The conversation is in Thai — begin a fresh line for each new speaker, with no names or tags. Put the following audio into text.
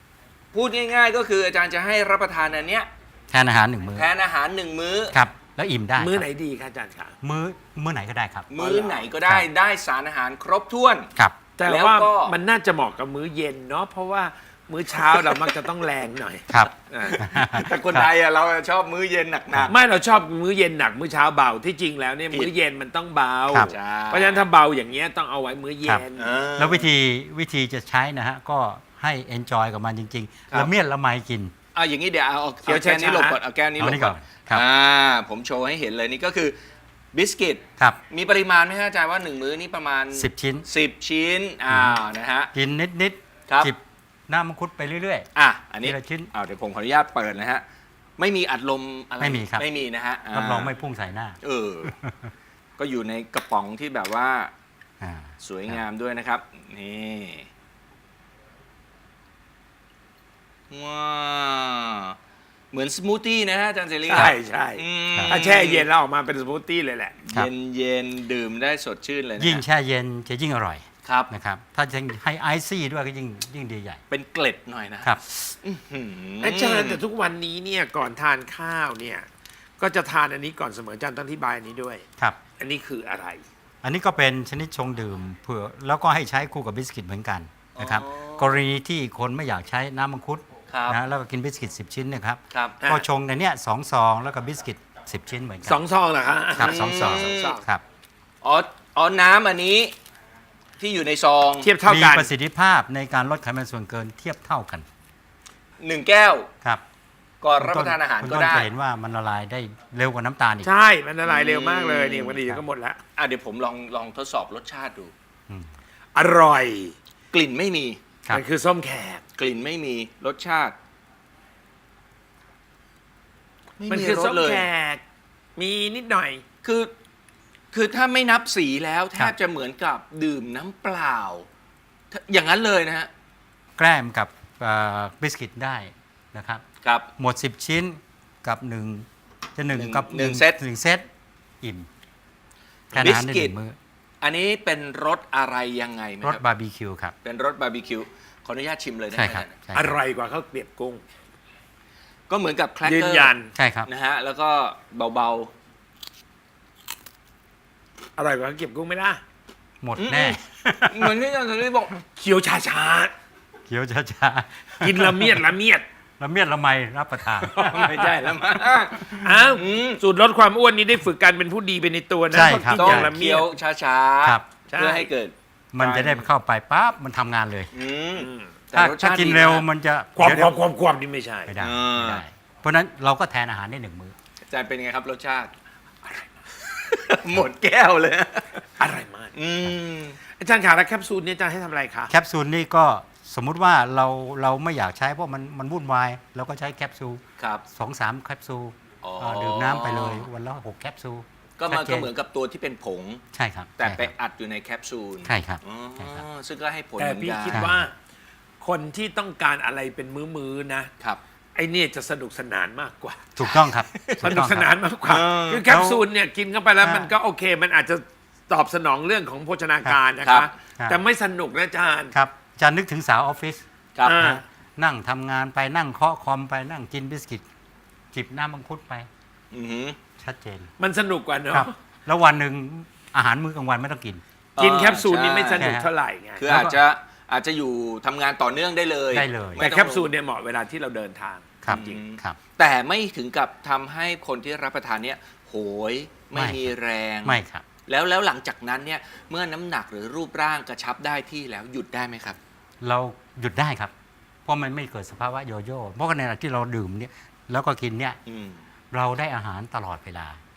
พูดง่ายๆ ก็คืออาจารย์จะให้รับประทานอันเนี้ย
แทนอาหารหนึ่งมื้อ
แทนอาหารหนึ่งมื้อ
ครับ แล้วอิ่มได้
มื้อ
ครับ
ไหนดีคะอาจารย์คะ
มื้อมื้อไหนก็ได้ครับ
มื้อไหนก็ได้
ครับ
ได้สารอาหารครบถ้วน
ครับ
แต่
แล้ว
ว่า
ก็
มันน่าจะเหมาะกับมื้อเย็นเนาะเพราะว่ามื้อเช้าเรามักจะต้องแรงหน่อย
ครับ
อ่า
แต่คนไทยอะเราชอบมื้อเย็นหนัก
ไม่เราชอบมื้อเย็นหนักมื้อเช้าเบาที่จริงแล้วเนี่ย
ผิด
มื้อเย็นมันต้องเบา
ครับ
ๆใช่
เพราะฉะนั้นถ้าเบาอย่างเงี้ยต้องเอาไว้มื้อเย็น
เออ
แล้ววิธีวิธีจะใช้นะฮะ ก็ให้ enjoy กับมันจริง
ครับ
ๆละเมียดละไมกิน
เอาอย่างนี้เดี๋ยวเอาเอา
เคี้ยว
เอาแก้วนี้
ช้าๆ
หลบก่อนเอาแก้วนี้หล
เอา
บ
นี่
ก่
ก่
อ
อนนครับ
อ่าผมโชว์ให้เห็นเลยนี่ก็คือบิสกิต
ครับ
มีปริมาณไหมฮะอาจารย์ว่าหนึ่งมื้อนี่ประมาณ
10 ชิ้น
10 ชิ้นอ่านะฮะ
กินนิดนิดๆ
ครับ
จิบน้ำมังคุดไปเรื่อย
อะอันนี้
ทีละชิ้น
เอาเดี๋ยวผมขออนุญาตเปิดนะฮะไม่มีอัดลมอะไร
ไม่มีครับ
ไม่มีนะฮะ
ๆรับรองไม่พุ่งใส่หน้า
เออ ก็อยู่ในกระป๋องที่แบบว่า
อ่า
สวยงามด้วยนะครับ นี่ ว้าวเหมือนสมูทตี้นะฮะอาจารย์เซรี
ใช่ใช่
อืม
ถ้าแช่เย็นแล้วออกมาเป็นสมูทตี้เลยแหละ
ครับ
เย็นเย็นๆดื่มได้สดชื่นเลยนะ
ยิ่ง
ฮะ
แช่เย็นจะยิ่งอร่อย
ครับ
นะครับ ถ้าจะให้ไอซี่ด้วยก็ยิ่งยิ่งดีใหญ่
เป็นเกล็ดหน่อยนะ
ครับ
หืม
อาจารย์แต่ทุกวันนี้เนี่ยก่อนทานข้าวเนี่ย ก็จะทานอันนี้ก่อนเสมออาจารย์ต้องอธิบายอันนี้ด้วย
ครับ
อันนี้คืออะไร
อันนี้ก็เป็นชนิดชงดื่มเผื่อแล้วก็ให้ใช้คู่กับบิสกิตเหมือนกันนะครับ
อ๋อ
กรณีที่คนไม่อยากใช้น้ำมังคุด
ครับ
นะแล้วก็กินบิสกิต10 ชิ้นเนะครับ
ครับ
อะ
ก็ชงในเนี้ยสองซองแล้วก็บิสกิต10 ชิ้นเหมือนกั
สองซองเหรอคะ
ครับสองซอง
สองซอง
ครับ
อ๋ออ๋อน้ำอันนี้ที่อยู่ในซอง
เทียบเท่า
มี
กัน
ประสิทธิภาพในการลดไขมันส่วนเกินเทียบเท่ากัน
หนึ่งแก้ว
ครับ
ก่อนรับประทานอาหาร
คุณ
ก็
ต้น
ได้
จะเห็นว่ามันละลายได้เร็วกว่าน้ำตาลอีก
ใช่มันละลายเร็วมากเลยเนี่ยวันนี้เดี๋ยวก็หมดแล้ว
อะเดี๋ยวผมลองลองทดสอบรสชาติดู
อร่อย
กลิ่นไม่มี
ครับ
มันคือส้มแขก
กลิ่นไม่มีรสชาติ
มัน
ไคื
อส้ม
รส
แขก มีนิดหน่อย
คือ คือถ้าไม่นับสีแล้วแท
ครับบ
จะเหมือนกับดื่มน้ำเปล่า อย่างนั้นเลยนะฮะ
แกล้มกับเอ่อบิสกิตได้นะครับ
ครับ
หมด 10 ชิ้นกับหนึ่งจะหนึ่ง
หนึ่ง
กับ
หนึ่งเซต
หนึ่งเซตอิ่มแค่อาหารได้
บิส
ห
กิต
นึ่งมื้อ
อันนี้เป็นรสอะไรยังไงไหม
รส
ครับ
บาร์บีคิวครับ
เป็นรสบาร์บีคิวขออนุญาตชิมเลยนะ
ใช่ครับ
อาจาย์
ใช่
อ
ครับ
ร่อยกว่าข้าวเกลียบกุ้ง
ก็เหมือนกับแคลก
ยื
เก
น
อร์
ยัน
ใช่ครับ
นะฮะแล้วก็เบา
อร่อยกว่าข้าวเกลียบกุ้งไหมล่ะ
หมด
อืม
แน่
ๆเหมือนที่อาจารย์เซรีบอก
เคี้ยวช้า
เคี้ยวช้า
ๆกินละเมียดละเมียด
ๆ ละเมียดละไมรับประทาน
ไม่ใช่แล้วมั้ง
อ้าว
อืม
สูตรลดความอ้วนนี้ได้ฝึกการเป็นผู้ดีไปในตัวนะ
ใช่
เพาะ
ครับ
กิน
ต้อ
อย่างงละเมี
เคี้
ย
ยว
ด
ช้า
ครับ
ใช่
เพื่อให้เกิด
มันจะได้เข้าไปปั๊บมันทำงานเลย
อืม
อืม
แต่
ถ้าร
สช
ถ้า
ติ
กิน
ดี
เร็ว
ก
มันจะ
ความ
เดี๋
ค
ยว
วามความความนี่ไม่ใช่
ไม่ได้
อ่า
ไม่ได้ เพราะฉะนั้นเราก็แทนอาหารได้หนึ่งมื้อ
อาจารย์เป็นไงครับรสชาติ หมดแก้วเลย
อร่อยมาก
อืม
อาจารย์ขาแล้วแคปซูลเนี่ยอาจารย์ให้ทำอะไรคะ
แคปซูลนี่ก็ สมมุติว่าเราเราไม่อยากใช้เพราะมันมันวุ่นวายเราก็ใช้แคปซูล
ครับ
สองสามแคปซูล
อ๋อ
เอ่อดื่มน้ำไปเลยวันละหกแคปซูล
ก็มัน
ชัดจ
ก็เหมือนกับตัวที่เป็นผง
ใช่ครับ
แต่
ใช่
ไป
ครับ
อัดอยู่ในแคปซูล
ใช่ครับ
อ๋อ
ใช่ครับ
ซึ่งก็ให้ผล
แต่
เหมือน
พี่
กัน
คิดว่า คนที่ต้องการอะไรเป็นมื้อๆนะ
ครับ
ไอเนี่ยจะสนุกสนานมากกว่า
ถูกต้องครับ
สนุกสนานมากกว่า
เออ
คือแคปซูลเนี่ยกินเข้าไปแล้ว
อ่ามั
มันก็โอเค มันอาจจะตอบสนองเรื่องของโภชนาการนะ
ครั
คะ
บ
ครับ
แต่ไม่สนุกนะอาจารย์
ครับ จะนึกถึงสาวออฟฟิศ
ครับ
อ่า
นะนั่งทำงานไปนั่งเคาะคอมไปนั่งกินบิสกิต จิบน้ำมังคุดไป
อือหือ
ชัดเจน
มันสนุกกว่าเนาะ
ครับ แล้ววันหนึ่งอาหารมื้อกลางวันไม่ต้องกิน
กินแคปซูลนี่ไม่สนุก
ใช่
เท่าไหร่ไง
คือ
แล้วก็
อาจจะอาจจะอยู่ทำงานต่อเนื่องได้เลย
ได้เลย
แต่
ไม่ต้อง
แคปซูลเนี่ยเหมาะเวลาที่เราเดินทาง
ครับ
จริง
ครับ
แต่ไม่ถึงกับทำให้คนที่รับประทานเนี่ยโหยไม่
ไม่
มีแรง
ไม่ครับ
แล้วแล้วหลังจากนั้นเนี่ยเมื่อน้ำหนักหรือรูปร่างกระชับได้ที่แล้วหยุดได้ไหมครับ
เราหยุดได้ครับ เพราะมันไม่เกิดสภาวะโยโย่เพราะในขณะที่เราดื่มเนี่ยแล้วก็กินเนี่ย
อืม
เราได้อาหารตลอดเวลา